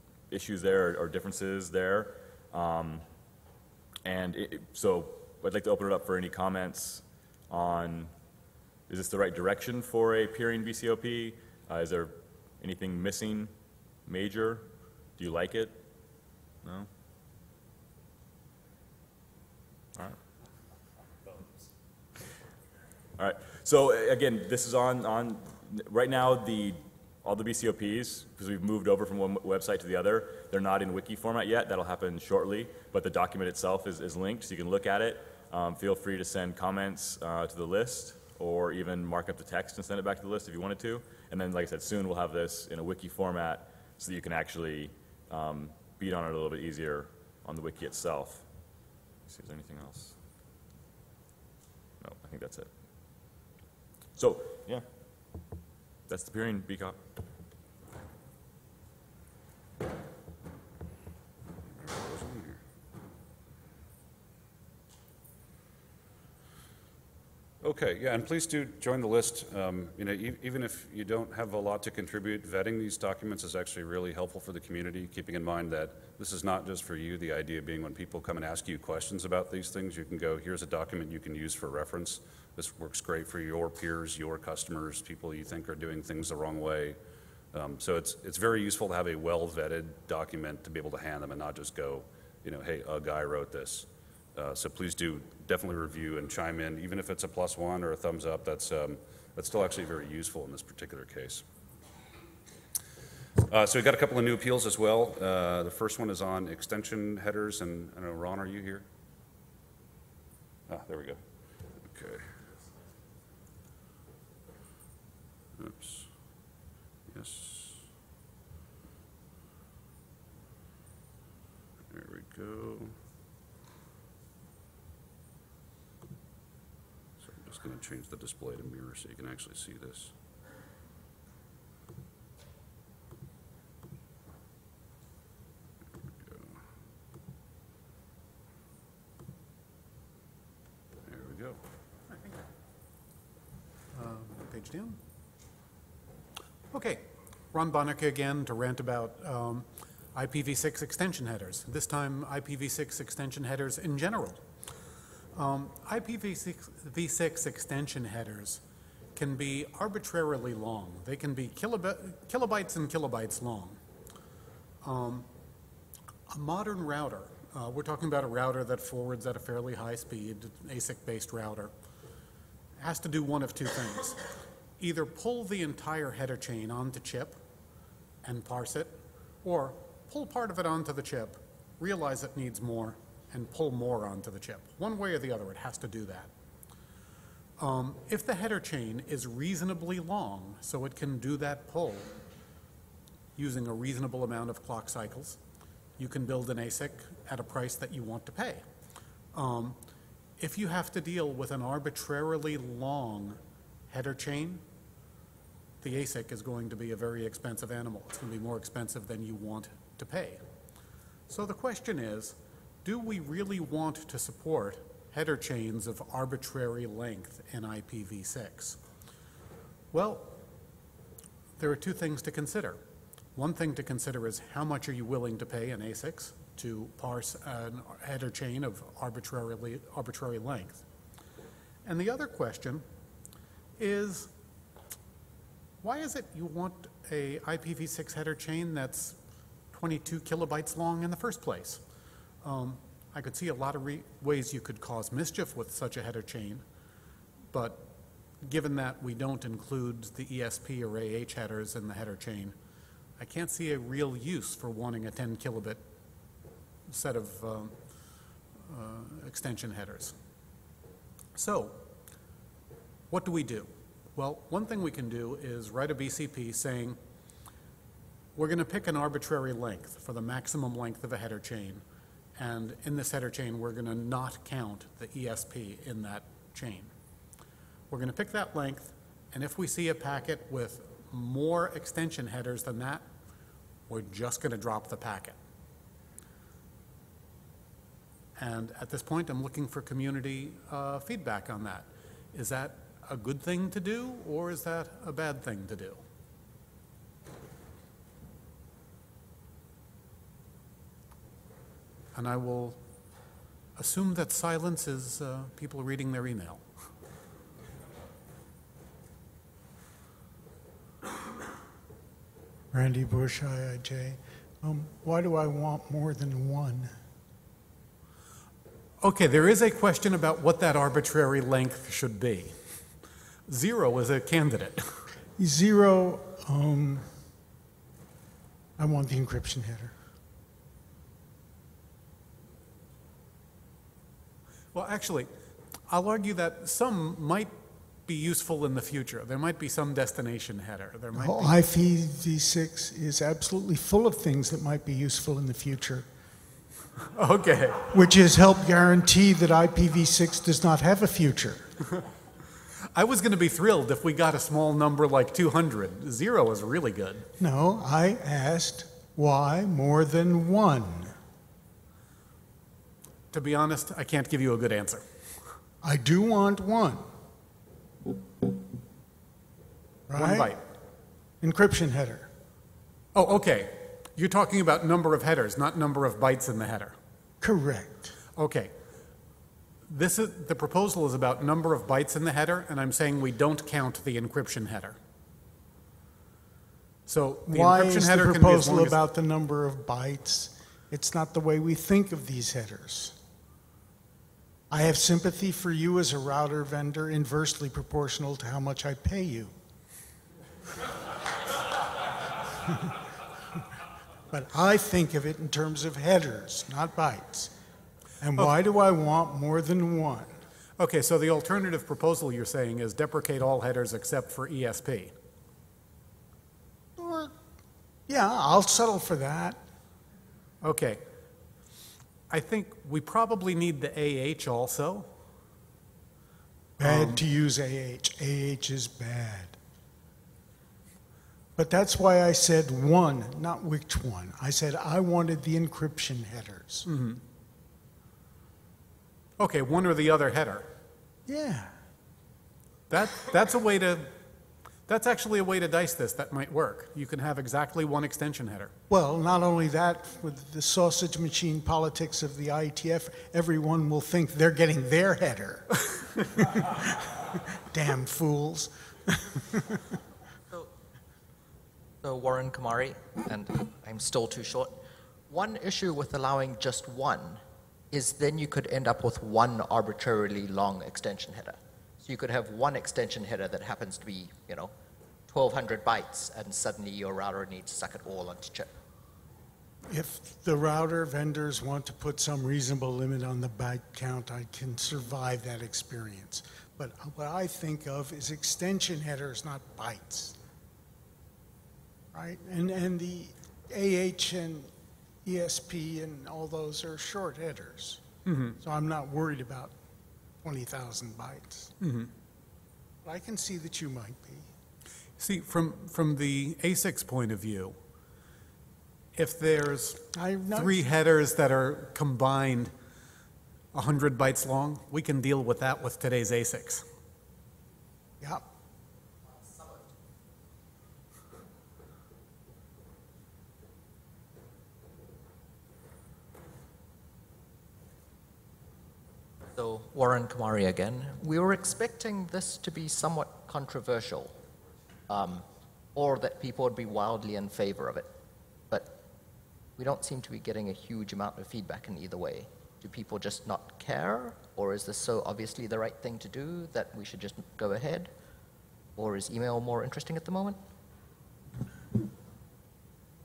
issues there or, or differences there. Um, and it, so I'd like to open it up for any comments on, is this the right direction for a peering BCOP? Uh, is there anything missing major? Do you like it? No? All right. All right. So again, this is on, on, right now, the, all the BCOPs, because we've moved over from one website to the other, they're not in wiki format yet. That'll happen shortly, but the document itself is, is linked, so you can look at it. Um, feel free to send comments uh, to the list, or even mark up the text and send it back to the list if you wanted to. And then, like I said, soon we'll have this in a wiki format, so that you can actually um, beat on it a little bit easier on the wiki itself. Let's see, is there anything else? No, I think that's it. So, yeah, that's the peering BCOP. Okay, yeah, and please do join the list. Um, You know, e- even if you don't have a lot to contribute, vetting these documents is actually really helpful for the community, keeping in mind that this is not just for you, the idea being when people come and ask you questions about these things, you can go, here's a document you can use for reference. This works great for your peers, your customers, people you think are doing things the wrong way. Um, So it's, it's very useful to have a well-vetted document to be able to hand them and not just go, you know, hey, a guy wrote this. Uh, So please do definitely review and chime in, even if it's a plus one or a thumbs up, that's, um, that's still actually very useful in this particular case. Uh, So we've got a couple of new appeals as well. Uh, The first one is on extension headers, and I don't know, Ron, are you here? Ah, there we go. Okay. Oops. Yes. There we go. So I'm just going to change the display to mirror so you can actually see this. There we go. There we go. Um, Page down. Okay, Ron Bonica again to rant about um, IPv6 extension headers, this time IPv6 extension headers in general. Um, IPv6 v6 extension headers can be arbitrarily long. They can be kilobytes and kilobytes long. Um, A modern router, uh, we're talking about a router that forwards at a fairly high speed, ASIC-based router, has to do one of two things. Either pull the entire header chain onto chip and parse it, or pull part of it onto the chip, realize it needs more, and pull more onto the chip. One way or the other, it has to do that. Um, if the header chain is reasonably long, so it can do that pull using a reasonable amount of clock cycles, you can build an ASIC at a price that you want to pay. Um, if you have to deal with an arbitrarily long header chain, the ASIC is going to be a very expensive animal. It's going to be more expensive than you want to pay. So the question is, do we really want to support header chains of arbitrary length in IPv6? Well, there are two things to consider. One thing to consider is how much are you willing to pay in ASICs to parse a header chain of arbitrarily, arbitrary length? And the other question is, why is it you want a IPv6 header chain that's 22 kilobytes long in the first place? Um, I could see a lot of ways you could cause mischief with such a header chain, but given that we don't include the ESP or AH headers in the header chain, I can't see a real use for wanting a 10 kilobit set of um, uh, extension headers. So, what do we do? Well, one thing we can do is write a BCP saying, we're going to pick an arbitrary length for the maximum length of a header chain, and in this header chain, we're going to not count the ESP in that chain. We're going to pick that length, and if we see a packet with more extension headers than that, we're just going to drop the packet. And at this point, I'm looking for community uh, feedback on that. Is that a good thing to do, or is that a bad thing to do? And I will assume that silence is uh, people reading their email. Randy Bush, IIJ. Um, Why do I want more than one? Okay, there is a question about what that arbitrary length should be. Zero is a candidate. Zero, um, I want the encryption header. Well, actually, I'll argue that some might be useful in the future. There might be some destination header. There might Oh, be. IPv6 is absolutely full of things that might be useful in the future, Okay. which is help guarantee that IPv6 does not have a future. I was going to be thrilled if we got a small number like 200. Zero is really good. No, I asked why more than one. To be honest, I can't give you a good answer. I do want one. One byte. Encryption header. Oh, okay. You're talking about number of headers, not number of bytes in the header. Correct. Okay. This is, the proposal is about number of bytes in the header, and I'm saying we don't count the encryption header. So the Why encryption is the header can be as proposal about the number of bytes? It's not the way we think of these headers. I have sympathy for you as a router vendor inversely proportional to how much I pay you. But I think of it in terms of headers, not bytes. And oh. why do I want more than one? Okay, so the alternative proposal you're saying is deprecate all headers except for ESP. Or, yeah, I'll settle for that. Okay. I think we probably need the AH also. Bad to use AH. AH is bad. But that's why I said one, not which one. I said I wanted the encryption headers. Okay, one or the other header. Yeah. That, that's a way to, that's actually a way to dice this that might work. You can have exactly one extension header. Well, not only that, with the sausage machine politics of the IETF, everyone will think they're getting their header. Damn fools. So, so Warren Kumari, and I'm still too short. One issue with allowing just one is then you could end up with one arbitrarily long extension header. So you could have one extension header that happens to be, you know, 1200 bytes, and suddenly your router needs to suck it all onto chip. If the router vendors want to put some reasonable limit on the byte count, I can survive that experience. But what I think of is extension headers, not bytes. Right? And, and the AH and ESP and all those are short headers. So I'm not worried about 20,000 bytes. But I can see that you might be. See, from, from the ASIC's point of view, if there's not- three headers that are combined 100 bytes long, we can deal with that with today's ASICs. Yeah. So Warren Kumari again. We were expecting this to be somewhat controversial, um, or that people would be wildly in favor of it. But we don't seem to be getting a huge amount of feedback in either way. Do people just not care, or is this so obviously the right thing to do that we should just go ahead? Or is email more interesting at the moment?